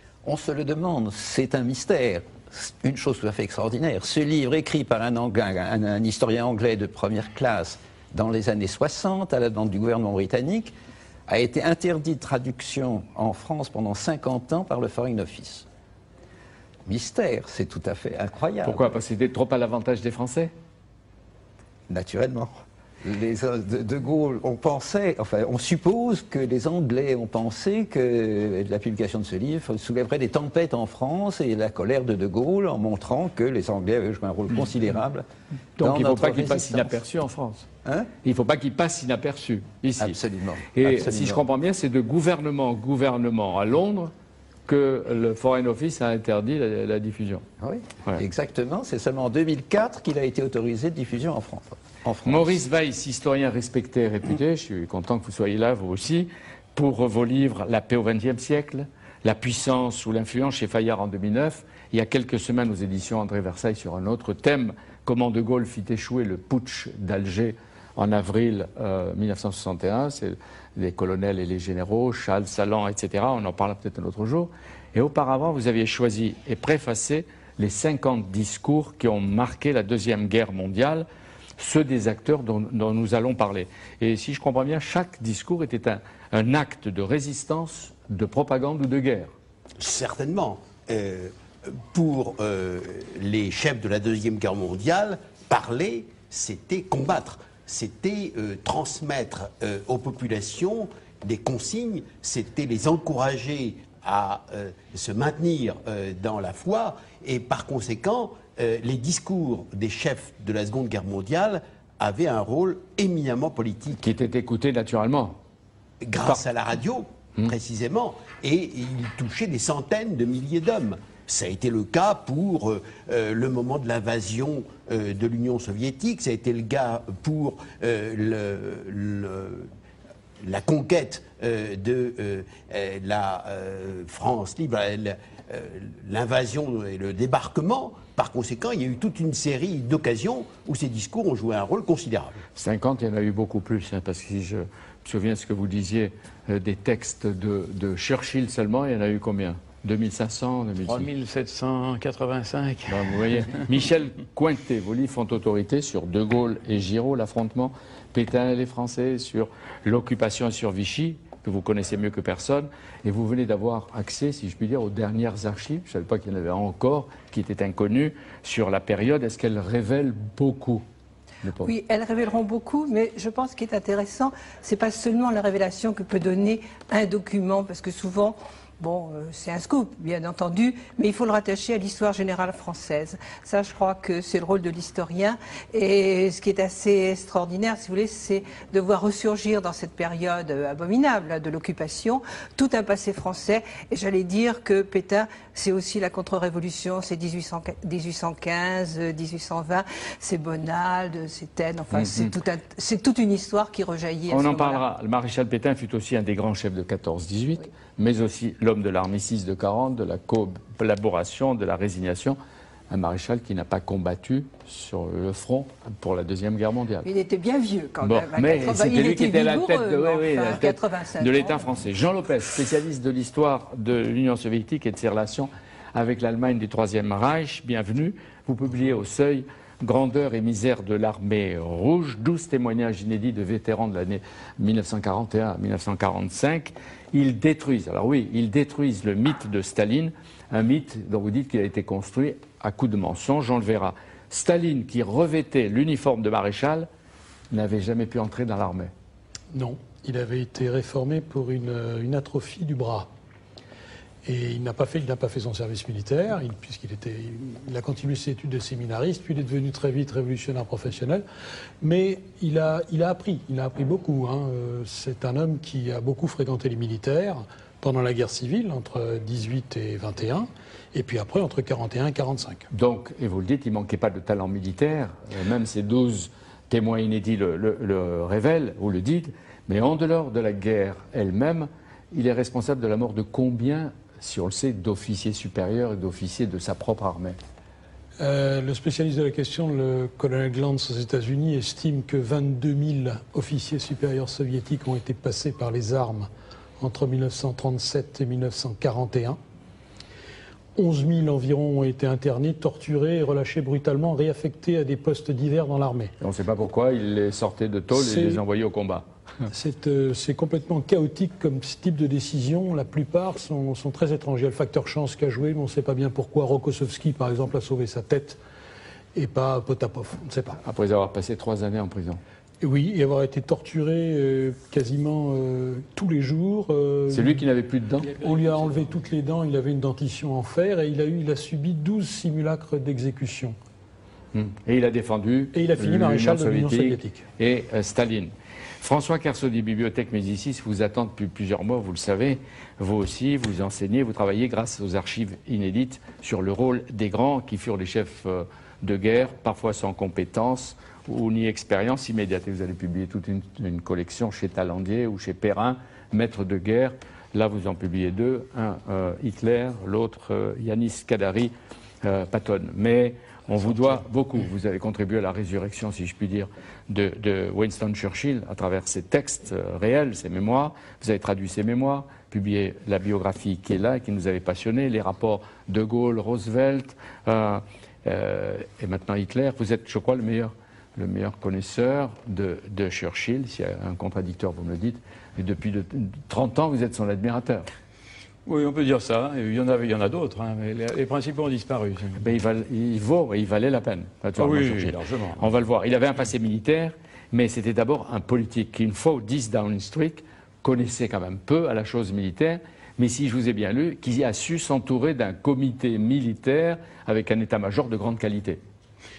On se le demande, c'est un mystère. Une chose tout à fait extraordinaire. Ce livre, écrit par un, un, historien anglais de première classe dans les années 60, à la demande du gouvernement britannique, a été interdit de traduction en France pendant 50 ans par le Foreign Office. Mystère, c'est tout à fait incroyable. Pourquoi? Parce que c'était trop à l'avantage des Français? Naturellement. Les, de, Gaulle, on pensait, enfin, on suppose que les Anglais ont pensé que la publication de ce livre soulèverait des tempêtes en France et la colère de De Gaulle en montrant que les Anglais avaient joué un rôle considérable. Donc il ne faut pas qu'il passe inaperçu en France. Hein? Il ne faut pas qu'il passe inaperçu ici. Absolument. Et si je comprends bien, c'est de gouvernement en gouvernement à Londres que le Foreign Office a interdit la, diffusion. Oui, exactement. C'est seulement en 2004 qu'il a été autorisé de diffusion en France. Maurice Weiss, historien respecté et réputé, je suis content que vous soyez là, vous aussi, pour vos livres La paix au XXe siècle, La puissance ou l'influence chez Fayard en 2009, il y a quelques semaines aux éditions André Versailles sur un autre thème, comment De Gaulle fit échouer le putsch d'Alger en avril 1961. Euh, C'est les colonels et les généraux, Charles Salan, etc. On en parlera peut-être un autre jour. Et auparavant, vous aviez choisi et préfacé les 50 discours qui ont marqué la Deuxième Guerre mondiale, ceux des acteurs dont, nous allons parler. Et si je comprends bien, chaque discours était un, acte de résistance, de propagande ou de guerre. Certainement. Euh, pour euh, les chefs de la Deuxième Guerre mondiale, parler, c'était combattre c'était euh, transmettre aux populations des consignes, c'était les encourager à se maintenir dans la foi, et par conséquent, les discours des chefs de la Seconde Guerre mondiale avaient un rôle éminemment politique. Qui était écouté naturellement. Grâce à la radio, hmm. précisément, et il touchait des centaines de milliers d'hommes. Ça a été le cas pour euh, euh, le moment de l'invasion euh, de l'Union soviétique, ça a été le cas pour la conquête de la France libre, l'invasion et le débarquement. Par conséquent, il y a eu toute une série d'occasions où ces discours ont joué un rôle considérable. 50, il y en a eu beaucoup plus, hein, parce que si je me souviens de ce que vous disiez des textes de, de Churchill seulement, il y en a eu combien? 2500, 3785. vous voyez, Michel Cointet, vos livres font autorité sur De Gaulle et Giraud, l'affrontement, Pétain et les Français, sur l'occupation et sur Vichy. Que vous connaissez mieux que personne, et vous venez d'avoir accès, si je puis dire, aux dernières archives, je ne savais pas qu'il y en avait encore, qui étaient inconnues, sur la période. Est-ce qu'elles révèlent beaucoup oui, elles révéleront beaucoup, mais je pense qu'il est intéressant, c'est pas seulement la révélation que peut donner un document, parce que souvent, Bon, euh, c'est un scoop, bien entendu, mais il faut le rattacher à l'histoire générale française. Ça, je crois que c'est le rôle de l'historien. Et ce qui est assez extraordinaire, si vous voulez, c'est de voir ressurgir dans cette période euh, abominable de l'occupation tout un passé français. Et j'allais dire que Pétain, c'est aussi la contre-révolution, c'est 1815, 1820, c'est Bonald, c'est Taine, enfin, mm-hmm. c'est toute une histoire qui rejaillit. On en parlera. Le maréchal Pétain fut aussi un des grands chefs de 14-18 mais aussi l'homme de l'armistice de 40, de la collaboration, de la résignation. Un maréchal qui n'a pas combattu sur le front pour la Deuxième Guerre mondiale. Il était bien vieux quand même. Mais c'était lui qui était la tête de, l'État français. Jean Lopez, spécialiste de l'histoire de l'Union soviétique et de ses relations avec l'Allemagne du Troisième Reich, bienvenue. Vous publiez au Seuil Grandeur et misère de l'armée rouge, 12 témoignages inédits de vétérans de l'année 1941 à 1945 ils détruisent, alors oui, ils détruisent le mythe de Staline, un mythe dont vous dites qu'il a été construit à coups de mensonges, on le verra. Staline, qui revêtait l'uniforme de maréchal, n'avait jamais pu entrer dans l'armée. Non, il avait été réformé pour une atrophie du bras. Et il n'a pas fait, pas fait son service militaire, puisqu'il il a continué ses études de séminariste, puis il est devenu très vite révolutionnaire professionnel. Mais il a, il a appris, il a appris beaucoup. Hein. Euh, c'est un homme qui a beaucoup fréquenté les militaires pendant la guerre civile, entre 18 et 21, et puis après entre 41 et 45. Donc, et vous le dites, il ne manquait pas de talent militaire, euh, même ces 12 témoins inédits le, le révèlent, vous le dites, mais en dehors de la guerre elle-même, il est responsable de la mort de combien si on le sait, d'officiers supérieurs et d'officiers de sa propre armée euh, le spécialiste de la question, le colonel Glantz aux États-Unis, estime que 22 000 officiers supérieurs soviétiques ont été passés par les armes entre 1937 et 1941. 11 000 environ ont été internés, torturés et relâchés brutalement, réaffectés à des postes divers dans l'armée. On ne sait pas pourquoi, ils les sortaient de tôle et les envoyaient au combat. Euh, c'est complètement chaotique comme type de décision. La plupart sont, très étranges. Il y a le facteur chance qui a joué, mais on ne sait pas bien pourquoi. Rokossovski, par exemple, a sauvé sa tête et pas Potapov. On ne sait pas. Après avoir passé trois années en prison. oui, et avoir été torturé euh, quasiment euh, tous les jours. c'est lui qui n'avait plus de dents? On lui a enlevé toutes les dents, il avait une dentition en fer et il a, eu, il a subi 12 simulacres d'exécution. Hmm. Et il a défendu. Et il a fini maréchal de l'Union soviétique. Et Staline. François Carceau des Bibliothèques Médicis vous attend depuis plusieurs mois, vous le savez. Vous aussi, vous enseignez, vous travaillez grâce aux archives inédites sur le rôle des grands qui furent les chefs euh, de guerre, parfois sans compétence ou ni expérience immédiate. vous allez publier toute une, collection chez Talandier ou chez Perrin, maître de guerre. Là, vous en publiez deux, un euh, Hitler, l'autre euh, Yanis Kadari, Patton. Mais on vous doit beaucoup. Vous avez contribué à la résurrection, si je puis dire, de, Winston Churchill à travers ses textes euh, réels, ses mémoires. Vous avez traduit ses mémoires, publié la biographie qui est là et qui nous avait passionnés, les rapports de Gaulle, Roosevelt euh, euh, et maintenant Hitler. Vous êtes, je crois, le meilleur, le meilleur connaisseur de, Churchill. S'il y a un contradicteur, vous me le dites. Depuis 30 ans, vous êtes son admirateur. Oui, on peut dire ça. Il y en, avait, il y en a d'autres, hein, mais les, principaux ont disparu. Ben, il, vaut il valait la peine. Ah oui, largement. On va le voir. Il avait un passé militaire, mais c'était d'abord un politique qui, une fois au 10 Downing Street, connaissait quand même peu à la chose militaire, mais si je vous ai bien lu, qui a su s'entourer d'un comité militaire avec un état-major de grande qualité.